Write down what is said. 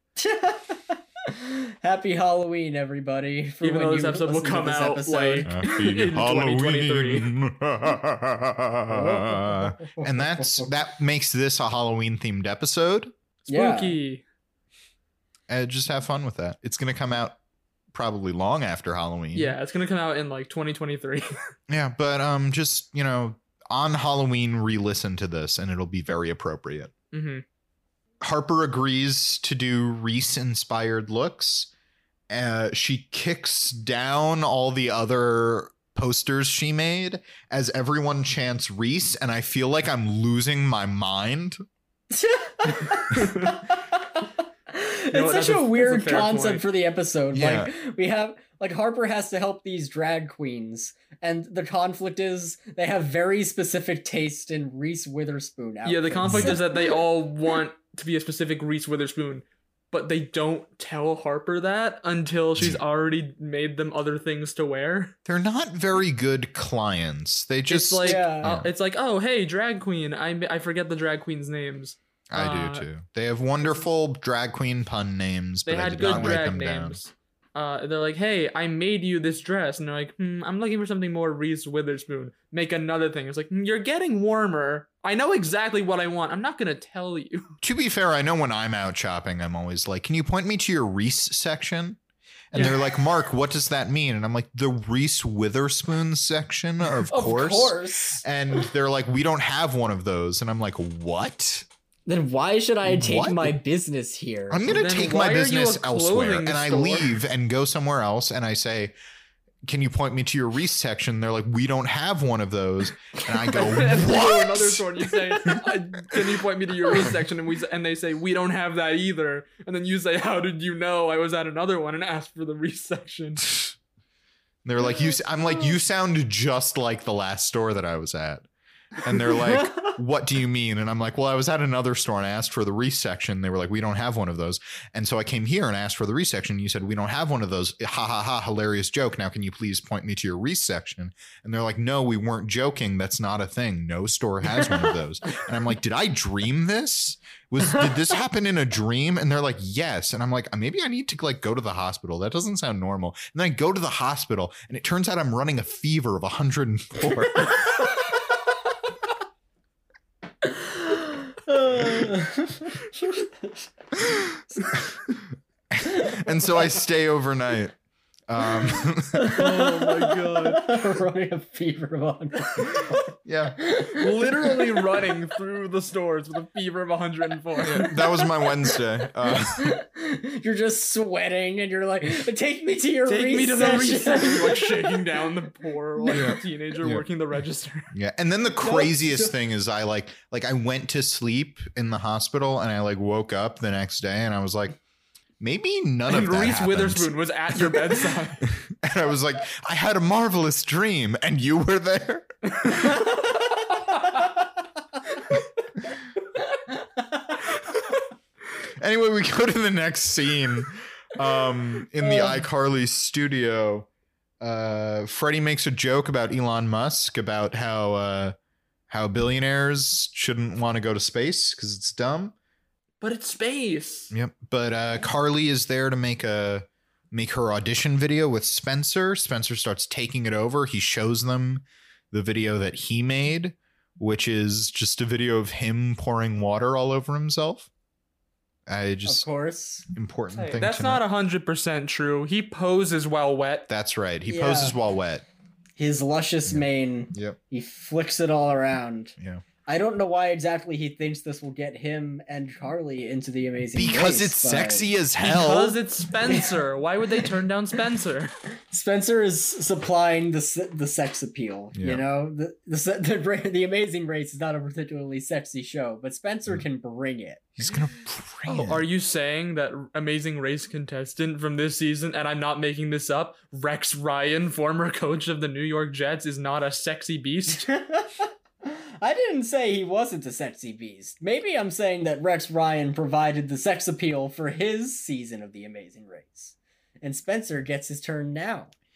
Happy Halloween, everybody. for Even when though this you episode will listen to come this out, episode. like, In 2023. Halloween. Uh, and that's that makes this a Halloween themed episode. Yeah. Spooky. Uh, just have fun with that. It's gonna come out probably long after Halloween. Yeah, it's gonna come out in like 2023. Yeah, but um, just you know, on Halloween, re-listen to this, and it'll be very appropriate. hmm Harper agrees to do Reese inspired looks. Uh, she kicks down all the other posters she made as everyone chants Reese, and I feel like I'm losing my mind. know it's what, such that's a, a- that's a weird fair concept point. for the episode. Yeah. Like we have like Harper has to help these drag queens, and the conflict is they have very specific taste in Reese Witherspoon. Outfits. Yeah, the conflict is that they all want to be a specific Reese Witherspoon, but they don't tell Harper that until she's already made them other things to wear. They're not very good clients. They just it's like yeah. uh, it's like, oh hey, drag queen. I I forget the drag queen's names. I do uh, too. They have wonderful drag queen pun names, They but I had did good not write drag them down. names. Uh, they're like, hey, I made you this dress, and they're like, hmm, I'm looking for something more Reese Witherspoon. Make another thing. It's like, "Hmm, you're getting warmer. I know exactly what I want. I'm not gonna tell you. To be fair, I know when I'm out shopping, I'm always like, "Can you point me to your Reese section?" And Yeah. they're like, "Mark, what does that mean?" And I'm like, "The Reese Witherspoon section, of, of course." course. And they're like, "We don't have one of those." And I'm like, "What? Then why should I take What? my business here? I'm gonna Then take why my are you a business elsewhere." clothing And I store? leave and go somewhere else, and I say. Can you point me to your Reese section? They're like, we don't have one of those, and I go, And then we go to what? another store and you say, uh, "Can you point me to your Reese section?" And we s- and they say, "We don't have that either." And then you say, "How did you know I was at another one and asked for the Reese section?" They're like, you. s- I'm like, you sound just like the last store that I was at. And they're like, what do you mean? And I'm like, well, I was at another store and I asked for the Reese section. They were like, we don't have one of those. And so I came here and asked for the Reese section. You said we don't have one of those. Ha ha ha! Hilarious joke. Now can you please point me to your Reese section? And they're like, no, we weren't joking. That's not a thing. No store has one of those. And I'm like, did I dream this? Was did this happen in a dream? And they're like, yes. And I'm like, maybe I need to like go to the hospital. That doesn't sound normal. And then I go to the hospital, and it turns out I'm running a fever of 104. and so I stay overnight. Um, Oh my God. Running a fever one. yeah, Literally running through the stores with a fever of 104. that was my Wednesday. Uh, you're just sweating and you're like, take me to your Take me to the recession." Reese section. Like shaking down the poor like Yeah. teenager Yeah. working the register. yeah, and then the craziest thing is I like like I went to sleep in the hospital and I like woke up the next day and I was like, maybe none and of that Reese happened. Witherspoon was at your bedside. And I was like, I had a marvelous dream, and you were there. Anyway, we go to the next scene um, in the Oh. iCarly studio. Uh, Freddie makes a joke about Elon Musk about how uh, how billionaires shouldn't want to go to space because it's dumb. but it's space. Yep. But uh, Carly is there to make a make her audition video with Spencer. Spencer starts taking it over. He shows them the video that he made, which is just a video of him pouring water all over himself. I of just course. important Hey, thing. that's to not note. 100% true. He poses while wet. That's right. He Yeah. poses while wet. His luscious mane, Yep. he flicks it all around. Yeah. I don't know why exactly he thinks this will get him and Charlie into the amazing. Because Race, it's but- sexy as hell. Because it's Spencer. Why would they turn down Spencer? Spencer is supplying the se- the sex appeal. Yeah. You know, the the, se- the Ra- the Amazing Race is not a particularly sexy show, but Spencer Mm. can bring it. He's gonna bring Oh, it. are you saying that amazing race contestant from this season, and I'm not making this up, Rex Ryan, former coach of the New York Jets, is not a sexy beast? I didn't say he wasn't a sexy beast. Maybe I'm saying that Rex Ryan provided the sex appeal for his season of the Amazing Race. And Spencer gets his turn now.